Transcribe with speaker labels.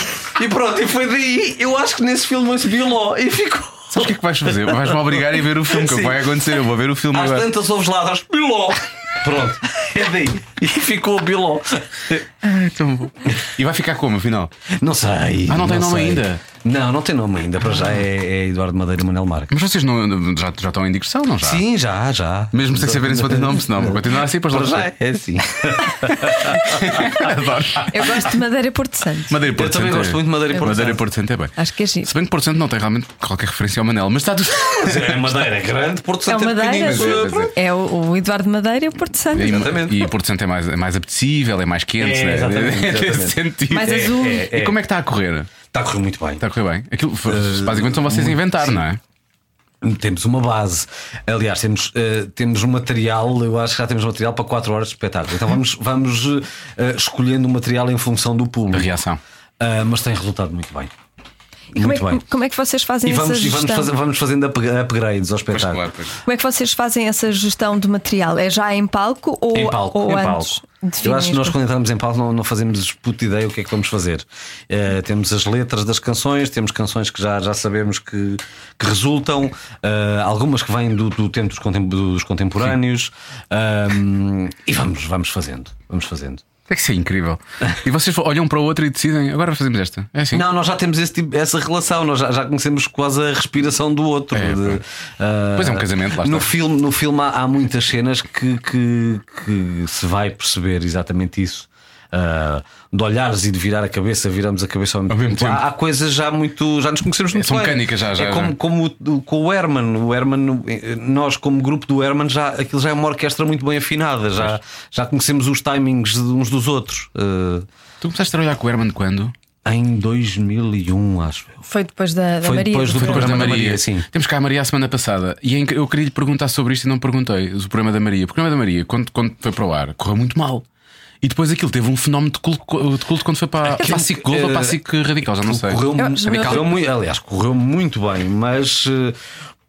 Speaker 1: E pronto, e foi daí. Eu acho que nesse filme ouve-se Biló e ficou.
Speaker 2: Sabes o que é que vais fazer? Vais-me obrigar a ver o filme, que é o que
Speaker 1: Sim.
Speaker 2: vai acontecer. Eu vou ver o filme
Speaker 1: Às
Speaker 2: agora.
Speaker 1: tantas ouves ladras, Biló! é Pronto, é daí. E ficou o Biló.
Speaker 2: Ai, tão bom. E vai ficar como, afinal?
Speaker 1: Não sei.
Speaker 2: Ah, não tem nome ainda?
Speaker 1: Não, não tem nome ainda. Para já é, é Eduardo Madeira e Manuel Marques.
Speaker 2: Mas vocês não, já, já estão em digressão, não já?
Speaker 1: Sim, já, já.
Speaker 2: Mesmo sem saberem se vão ter nome, se não, vou continuar assim para
Speaker 1: Para
Speaker 2: os
Speaker 1: já
Speaker 2: lados.
Speaker 1: é é assim.
Speaker 2: Adoro.
Speaker 3: Eu gosto de Madeira Porto Santo.
Speaker 2: Madeira e Porto
Speaker 1: Eu também
Speaker 2: Santo
Speaker 1: gosto muito de Madeira e Porto
Speaker 2: Madeira e
Speaker 1: Santo.
Speaker 2: Porto Santo é bem.
Speaker 3: Acho que é giro.
Speaker 2: Se bem que Porto Santo não tem realmente qualquer referência ao Manel, mas está tudo.
Speaker 1: É Madeira grande, Porto
Speaker 3: É o
Speaker 1: Santo é
Speaker 3: Madeira.
Speaker 2: pequenino, mas é, mas
Speaker 3: É o, o Eduardo Madeira e o Porto Santo.
Speaker 2: E,
Speaker 1: Exatamente.
Speaker 2: e Porto Santo é mais, é mais apetecível, é mais quente,
Speaker 1: É,
Speaker 2: né?
Speaker 1: exatamente,
Speaker 2: É nesse
Speaker 1: exatamente.
Speaker 2: sentido.
Speaker 3: Mais azul.
Speaker 1: é, é.
Speaker 2: E como é que está a correr?
Speaker 1: Está a correr muito bem.
Speaker 2: Está a correr bem? Aquilo, foi-
Speaker 1: Eh,
Speaker 2: basicamente são
Speaker 1: um
Speaker 2: vocês a inventar, não é?
Speaker 1: Temos uma base. Aliás, temos, eh, temos um material, eu acho que já temos material para 4 horas de espetáculo. Então vamos, vamos eh, eh, escolhendo o material em função do público.
Speaker 2: Da reação.
Speaker 1: Ah, mas tem resultado muito bem.
Speaker 3: E como, é,
Speaker 1: muito bem.
Speaker 3: que- como é que vocês fazem
Speaker 1: E vamos,
Speaker 3: essa
Speaker 1: e vamos,
Speaker 3: gestão?
Speaker 1: fazer- vamos fazendo up- upgrades ao
Speaker 2: Pois
Speaker 1: espetáculo.
Speaker 2: claro, pois.
Speaker 3: Como é que vocês fazem essa gestão do material? É já em palco ou,
Speaker 1: Em palco,
Speaker 3: ou
Speaker 1: em
Speaker 3: antes?
Speaker 1: palco. Eu
Speaker 3: Definem
Speaker 1: acho que nós
Speaker 3: as-
Speaker 1: quando entramos em palco não, não fazemos puta ideia o que é que vamos fazer. Eh, temos as letras das canções, temos canções que já, já sabemos que, que resultam, eh, algumas que vêm do, do tempo dos, contem- dos contemporâneos ahm, e vamos, vamos fazendo. Vamos fazendo.
Speaker 2: É que isso é incrível. E vocês olham um para o outro e decidem, agora fazemos esta. É assim.
Speaker 1: Não, nós já temos esse tipo- essa relação, nós já, já conhecemos quase a respiração do outro.
Speaker 2: É,
Speaker 1: de-
Speaker 2: pá.
Speaker 1: ah,
Speaker 2: Pois é, um casamento, lá
Speaker 1: no
Speaker 2: está.
Speaker 1: filme, no filme há, há muitas cenas que, que- que se vai perceber exatamente isso. Ah, de olhares e de virar a cabeça, viramos a cabeça ao mesmo,
Speaker 2: Ao mesmo tempo.
Speaker 1: Há, há coisas já muito. Já nos conhecemos muito
Speaker 2: são
Speaker 1: bem.
Speaker 2: mecânicas já, já,
Speaker 1: É como,
Speaker 2: já.
Speaker 1: como o- com o Herman. O Herman, eh, nós, como grupo do Herman, já, aquilo já é uma orquestra muito bem afinada. Já, já conhecemos os timings de uns dos outros. Ah,
Speaker 2: Tu começaste a trabalhar com o Herman quando?
Speaker 1: em 2001, acho eu.
Speaker 3: Foi depois da, da
Speaker 1: Foi
Speaker 3: Maria.
Speaker 1: depois do-
Speaker 2: Foi depois da
Speaker 1: programa da
Speaker 2: Maria.
Speaker 1: Maria, sim.
Speaker 2: Temos cá a Maria a semana passada e é inc- eu queria lhe perguntar sobre isto e não perguntei. O programa da Maria. O programa da Maria, quando, quando foi para o ar, correu muito mal. E depois aquilo teve um fenómeno de culto, de culto quando foi para, para a SIC Globo ou para a SIC Radical, já não sei.
Speaker 1: eh, Correu,
Speaker 3: Eu-
Speaker 1: mu-
Speaker 3: eu-
Speaker 1: correu muito, aliás, correu muito bem, mas eh,